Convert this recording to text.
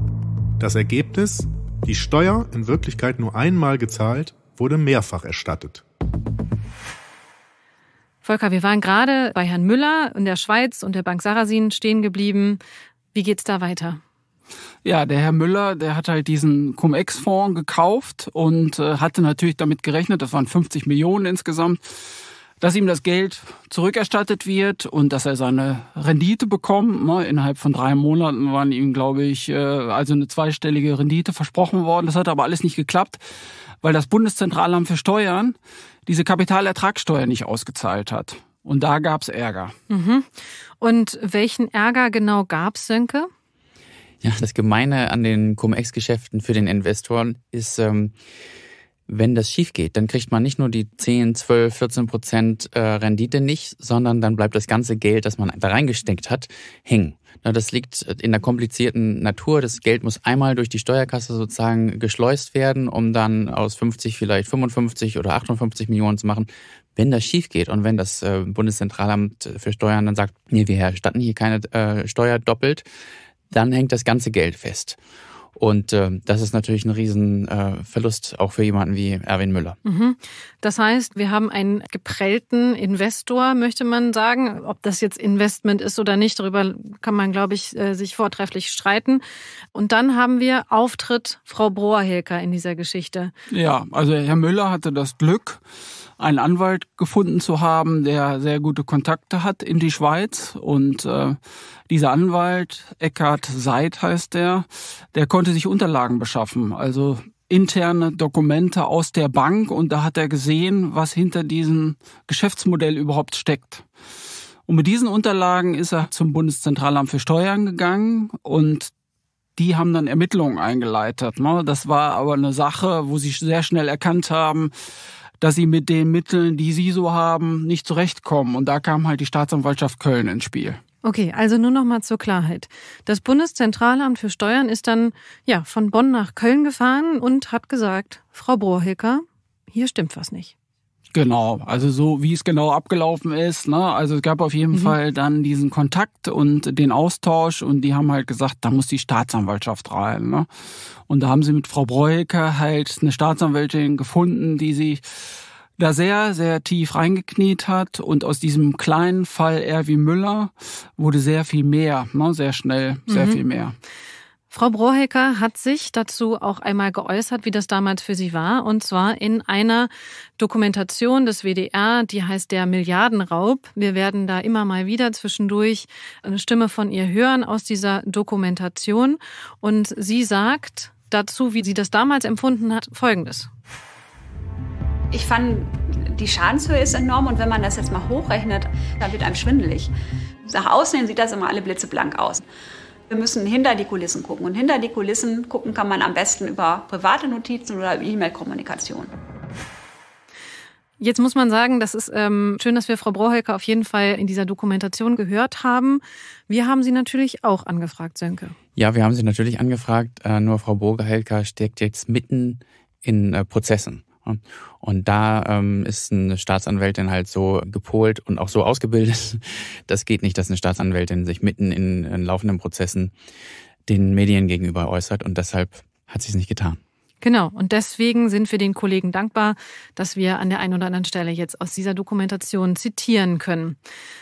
Das Ergebnis? Die Steuer, in Wirklichkeit nur einmal gezahlt, wurde mehrfach erstattet. Volker, wir waren gerade bei Herrn Müller in der Schweiz und der Bank Sarasin stehen geblieben. Wie geht's da weiter? Ja, der Herr Müller, der hat halt diesen Cum-Ex-Fonds gekauft und äh, hatte natürlich damit gerechnet, das waren 50 Millionen insgesamt, dass ihm das Geld zurückerstattet wird und dass er seine Rendite bekommt. Ne? Innerhalb von drei Monaten waren ihm, glaube ich, äh, also eine zweistellige Rendite versprochen worden. Das hat aber alles nicht geklappt, weil das Bundeszentralamt für Steuern diese Kapitalertragssteuer nicht ausgezahlt hat. Und da gab's Ärger. Mhm. Und welchen Ärger genau gab's, Sönke? Ja, das Gemeine an den Cum-Ex-Geschäften für den Investoren ist, ähm, wenn das schief geht, dann kriegt man nicht nur die 10, 12, 14 Prozent äh, Rendite nicht, sondern dann bleibt das ganze Geld, das man da reingesteckt hat, hängen. Das liegt in der komplizierten Natur. Das Geld muss einmal durch die Steuerkasse sozusagen geschleust werden, um dann aus 50 vielleicht 55 oder 58 Millionen zu machen. Wenn das schief geht und wenn das äh, Bundeszentralamt für Steuern dann sagt, nee, wir erstatten hier keine äh, Steuer doppelt, dann hängt das ganze Geld fest. Und äh, das ist natürlich ein Riesenverlust äh, auch für jemanden wie Erwin Müller. Mhm. Das heißt, wir haben einen geprellten Investor, möchte man sagen. Ob das jetzt Investment ist oder nicht, darüber kann man, glaube ich, äh, sich vortrefflich streiten. Und dann haben wir Auftritt Frau Broerhelker in dieser Geschichte. Ja, also Herr Müller hatte das Glück, einen Anwalt gefunden zu haben, der sehr gute Kontakte hat in die Schweiz. Und äh, dieser Anwalt, Eckhard Seid heißt der, der konnte sich Unterlagen beschaffen. Also interne Dokumente aus der Bank und da hat er gesehen, was hinter diesem Geschäftsmodell überhaupt steckt. Und mit diesen Unterlagen ist er zum Bundeszentralamt für Steuern gegangen und die haben dann Ermittlungen eingeleitet. Ne? Das war aber eine Sache, wo sie sehr schnell erkannt haben, dass sie mit den Mitteln, die sie so haben, nicht zurechtkommen. Und da kam halt die Staatsanwaltschaft Köln ins Spiel. Okay, also nur noch mal zur Klarheit. Das Bundeszentralamt für Steuern ist dann ja von Bonn nach Köln gefahren und hat gesagt, Frau Brohilker, hier stimmt was nicht. Genau, also so wie es genau abgelaufen ist. Ne? Also es gab auf jeden mhm. Fall dann diesen Kontakt und den Austausch und die haben halt gesagt, da muss die Staatsanwaltschaft rein. Ne? Und da haben sie mit Frau Breuker halt eine Staatsanwältin gefunden, die sie da sehr, sehr tief reingekniet hat und aus diesem kleinen Fall Erwin Müller wurde sehr viel mehr, ne? sehr schnell, sehr mhm. viel mehr. Frau Brohecker hat sich dazu auch einmal geäußert, wie das damals für sie war, und zwar in einer Dokumentation des WDR, die heißt der Milliardenraub. Wir werden da immer mal wieder zwischendurch eine Stimme von ihr hören aus dieser Dokumentation. Und sie sagt dazu, wie sie das damals empfunden hat, Folgendes. Ich fand, die Schadenshöhe ist enorm und wenn man das jetzt mal hochrechnet, dann wird einem schwindelig. Nach außen sieht das immer alle blitzeblank aus. Wir müssen hinter die Kulissen gucken. Und hinter die Kulissen gucken kann man am besten über private Notizen oder E-Mail-Kommunikation. Jetzt muss man sagen, das ist ähm, schön, dass wir Frau Brohelker auf jeden Fall in dieser Dokumentation gehört haben. Wir haben sie natürlich auch angefragt, Sönke. Ja, wir haben sie natürlich angefragt. Äh, nur Frau Brohelker steckt jetzt mitten in äh, Prozessen. Und da ähm, ist eine Staatsanwältin halt so gepolt und auch so ausgebildet. Das geht nicht, dass eine Staatsanwältin sich mitten in, in laufenden Prozessen den Medien gegenüber äußert und deshalb hat sie es nicht getan. Genau, und deswegen sind wir den Kollegen dankbar, dass wir an der einen oder anderen Stelle jetzt aus dieser Dokumentation zitieren können.